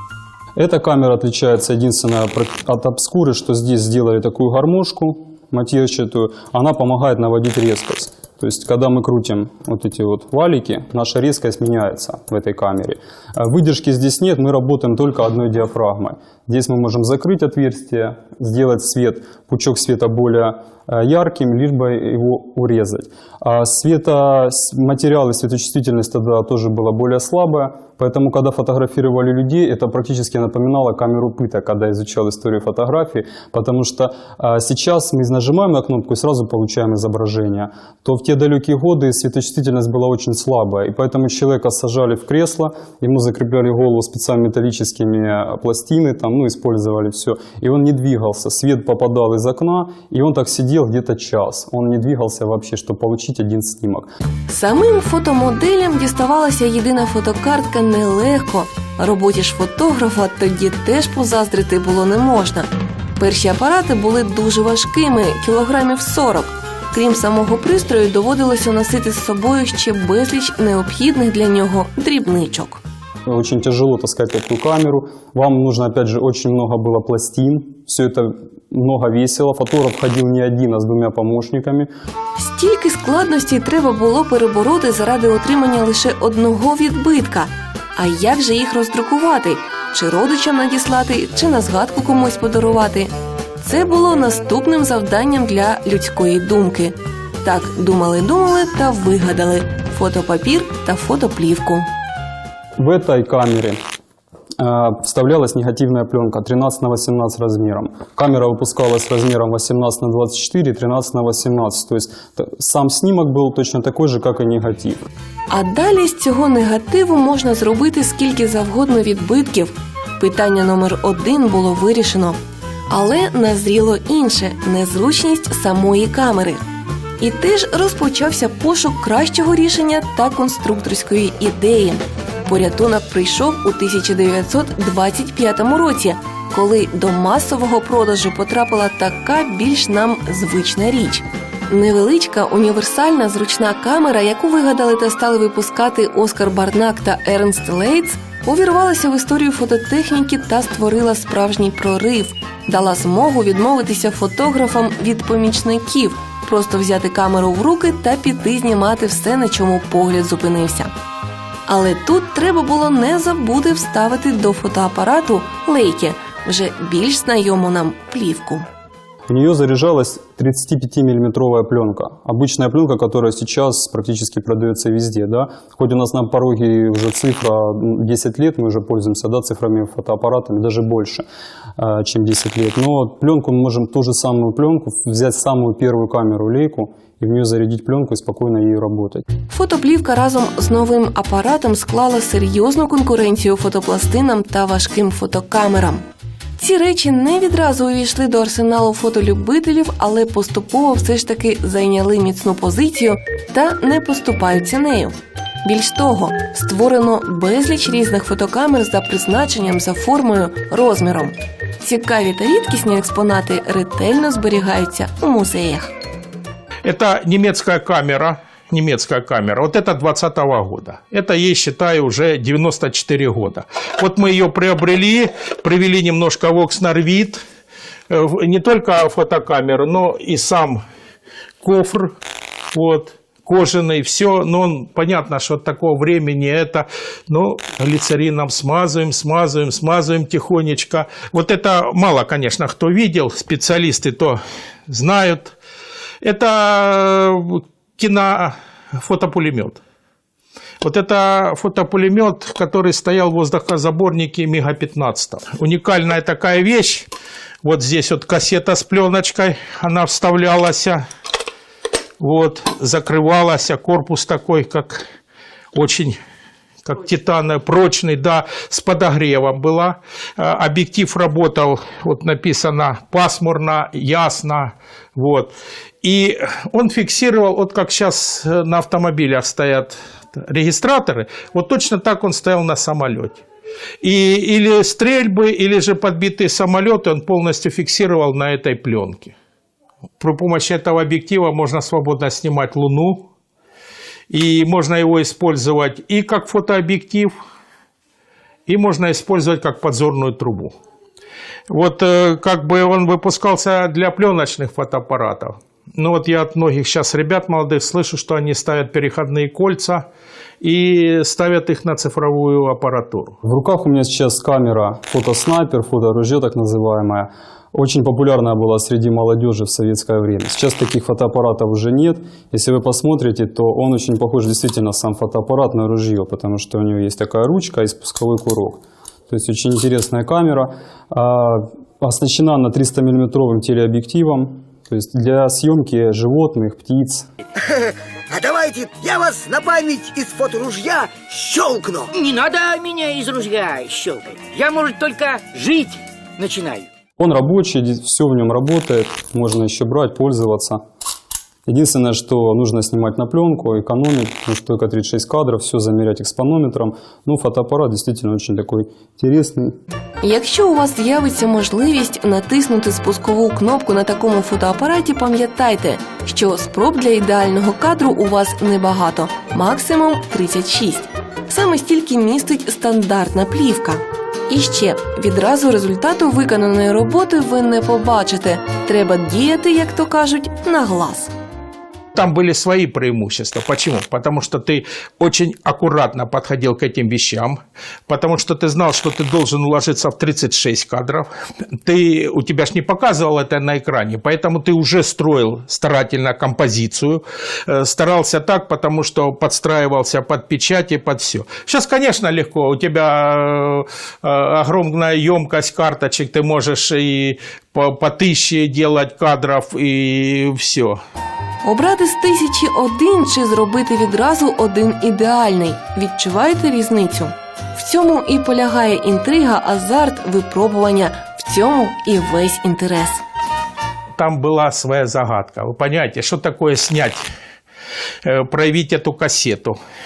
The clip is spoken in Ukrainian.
Эта камера отличается единственное от обскуры, что здесь сделали такую гармошку матерчатую. Она помогает наводить резкость. То есть, когда мы крутим вот эти вот валики, наша резкость меняется в этой камере. Выдержки здесь нет, мы работаем только одной диафрагмой. Здесь мы можем закрыть отверстие, сделать свет, пучок света более э, ярким, либо его урезать. А света, с- материалы, светочувствительность тогда тоже была более слабая, поэтому, когда фотографировали людей, это практически напоминало камеру пыток, когда изучал историю фотографии, потому что а, сейчас мы нажимаем на кнопку и сразу получаем изображение, то в те далекие годы светочувствительность была очень слабая, и поэтому человека сажали в кресло, ему закрепляли голову специально металлическими э, пластины, там, ну, использовали все, и он не двигался, свет попадал из окна, и он так сидел где-то час, он не двигался вообще, чтобы получить один снимок. Самим фотомоделям діставалася єдина фотокартка нелегко. Роботі ж фотографа тоді теж позаздрити було не можна. Перші апарати були дуже важкими, кілограмів 40. Крім самого пристрою, доводилося носити з собою ще безліч необхідних для нього дрібничок. Очень тяжело таскать такую камеру. Вам нужно, опять же, очень много было пластин. Все это много весело. Фотограф ходил не один, а с двумя помощниками. Стільки складностей треба було перебороти заради отримання лише одного відбитка. А як же їх роздрукувати? Чи родичам надіслати, чи на згадку комусь подарувати? Це було наступним завданням для людської думки. Так думали, думали та вигадали фотопапір та фотоплівку. В этой камере э, вставлялась негативная пленка 13 на 18 размером. Камера выпускалась размером 18 на 24, 13 на 18. То есть э, сам снимок был точно такой же, как и негатив. А далі з цього негативу можна зробити скільки завгодно відбитків. Питання номер один було вирішено. Але назріло інше незручність самої камери. І теж розпочався пошук кращого рішення та конструкторської ідеї. Порятунок прийшов у 1925 році, коли до масового продажу потрапила така більш нам звична річ Невеличка універсальна зручна камера, яку вигадали та стали випускати Оскар Барнак та Ернст Лейтс, увірвалася в історію фототехніки та створила справжній прорив, дала змогу відмовитися фотографам від помічників, просто взяти камеру в руки та піти знімати все, на чому погляд зупинився. Але тут треба було не забути вставити до фотоапарату лейки, вже більш знайому нам плівку. У нее заряжалась 35-миллиметровая пленка. Обычная пленка, которая сейчас практически продается везде. Да? Хоть у нас на пороге уже цифра 10 лет, мы уже пользуемся да, цифрами фотоаппаратами, даже больше, э, чем 10 лет. Но пленку мы можем, ту же самую пленку, взять самую первую камеру, лейку, і в нього зарядити пленку і спокійно її працювати. Фотоплівка разом з новим апаратом склала серйозну конкуренцію фотопластинам та важким фотокамерам. Ці речі не відразу увійшли до арсеналу фотолюбителів, але поступово все ж таки зайняли міцну позицію та не поступаються нею. Більш того, створено безліч різних фотокамер за призначенням, за формою, розміром. Цікаві та рідкісні експонати ретельно зберігаються у музеях. Это немецкая камера, немецкая камера. Вот это 20 года. Это ей, считаю, уже 94 года. Вот мы ее приобрели, привели немножко. Э, в- Не только фотокамеру, но и сам кофр. Вот кожаный, все, но он, понятно, что от такого времени это, ну, глицерином смазываем, смазываем, смазываем тихонечко. Вот это мало, конечно, кто видел, специалисты то знают. Это э, кинофотопулемет. Вот это фотопулемет, который стоял в воздухозаборнике МиГа-15. Уникальная такая вещь. Вот здесь вот кассета с пленочкой, она вставлялась. Вот, закрывалась, корпус такой, как очень как титановый, прочный, да, с подогревом была. Э, Объектив работал, вот написано, пасмурно, ясно, вот. И он фиксировал, вот как сейчас на автомобилях стоят регистраторы, вот точно так он стоял на самолете. И или стрельбы, или же подбитые самолеты он полностью фиксировал на этой пленке. При помощи этого объектива можно свободно снимать Луну, и можно его использовать и как фотообъектив, и можно использовать как подзорную трубу. Вот э, как бы он выпускался для пленочных фотоаппаратов. Но вот я от многих сейчас ребят молодых слышу, что они ставят переходные кольца и ставят их на цифровую аппаратуру. В руках у меня сейчас камера фотоснайпер, фоторужье так называемое. Очень популярная была среди молодежи в советское время. Сейчас таких фотоаппаратов уже нет. Если вы посмотрите, то он очень похож действительно сам фотоаппарат на ружье, потому что у него есть такая ручка и спусковой курок. То есть очень интересная камера. А, оснащена на 300 миллиметровым телеобъективом. То есть для съемки животных, птиц, А давайте я вас на память из фоторужья щелкну. Не надо меня из ружья щелкать. Я, может, только жить начинаю. Он рабочий, все в нем работает, можно еще брать, пользоваться. Единственное, что нужно снимать на пленку, экономить, потому что только 36 кадров, все замерять экспонометром. Ну, фотоаппарат действительно очень такой интересный. Якщо у вас з'явиться можливість натиснути спускову кнопку на такому фотоапараті, пам'ятайте, що спроб для ідеального кадру у вас небагато, максимум 36. Саме стільки містить стандартна плівка. І ще відразу результату виконаної роботи ви не побачите. Треба діяти, як то кажуть, на глаз. Там были свои преимущества. Почему? Потому что ты очень аккуратно подходил к этим вещам, потому что ты знал, что ты должен уложиться в 36 кадров. Ты, у тебя ж не показывал это на экране, поэтому ты уже строил старательно композицию, э, старался так, потому что подстраивался под печать и под все. Сейчас, конечно, легко. У тебя э, огромная емкость карточек, ты можешь и по, по тысяче делать кадров, и все. Обрати з тисячі один чи зробити відразу один ідеальний. Відчуваєте різницю? В цьому і полягає інтрига, азарт, випробування. В цьому і весь інтерес. Там була своя загадка. Ви поняття, що таке зняти, е, проявити цю касету.